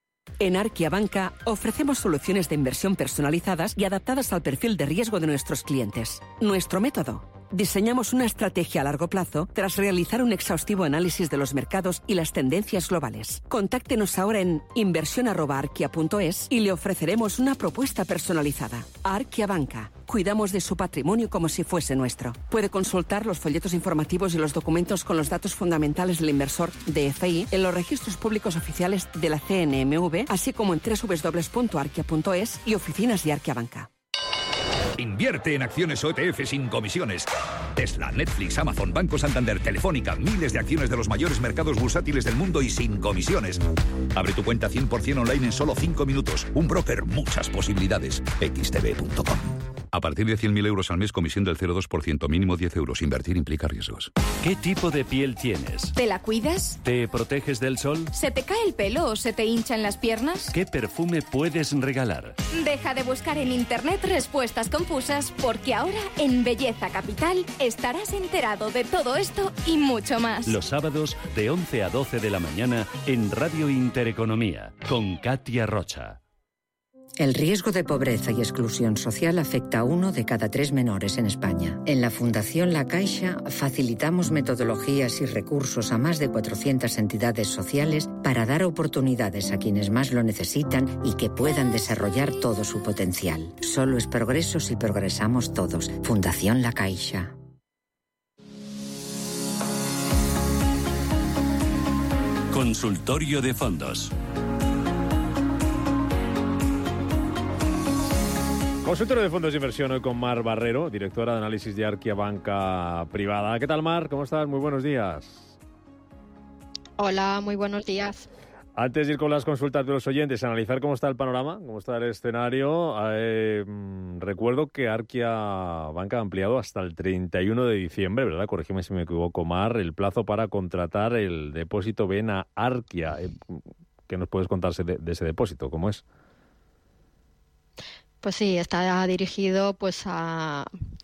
En Arquia Banca ofrecemos soluciones de inversión personalizadas y adaptadas al perfil de riesgo de nuestros clientes. Nuestro método diseñamos una estrategia a largo plazo tras realizar un exhaustivo análisis de los mercados y las tendencias globales. Contáctenos ahora en inversión.arquia.es y le ofreceremos una propuesta personalizada. Arquia Banca. Cuidamos de su patrimonio como si fuese nuestro. Puede consultar los folletos informativos y los documentos con los datos fundamentales del inversor DFI en los registros públicos oficiales de la CNMV, así como en www.arquia.es y oficinas de Arquia Banca. Invierte en acciones OTF sin comisiones. Tesla, Netflix, Amazon, Banco Santander, Telefónica, miles de acciones de los mayores mercados bursátiles del mundo y sin comisiones. Abre tu cuenta 100% online en solo 5 minutos. Un broker, muchas posibilidades. xtb.com. A partir de 100.000 euros al mes, comisión del 0,2%, mínimo 10 euros. Invertir implica riesgos. ¿Qué tipo de piel tienes? ¿Te la cuidas? ¿Te proteges del sol? ¿Se te cae el pelo o se te hinchan las piernas? ¿Qué perfume puedes regalar? Deja de buscar en internet respuestas confusas porque ahora en Belleza Capital estarás enterado de todo esto y mucho más. Los sábados de 11 a 12 de la mañana en Radio Intereconomía con Katia Rocha. El riesgo de pobreza y exclusión social afecta a uno de cada tres menores en España. En la Fundación La Caixa facilitamos metodologías y recursos a más de 400 entidades sociales para dar oportunidades a quienes más lo necesitan y que puedan desarrollar todo su potencial. Solo es progreso si progresamos todos. Fundación La Caixa. Consultorio de fondos. Consultorio de fondos de inversión hoy con Mar Barrero, directora de análisis de Arquia Banca Privada. ¿Qué tal, Mar? ¿Cómo estás? Muy buenos días. Hola, muy buenos días. Antes de ir con las consultas de los oyentes, analizar cómo está el panorama, cómo está el escenario, eh, mm, recuerdo que Arquia Banca ha ampliado hasta el 31 de diciembre, ¿verdad? Corrígeme si me equivoco, Mar, el plazo para contratar el depósito ven a Arquia. Eh, ¿Qué nos puedes contarse de, de ese depósito? ¿Cómo es? Pues sí, está dirigido pues a,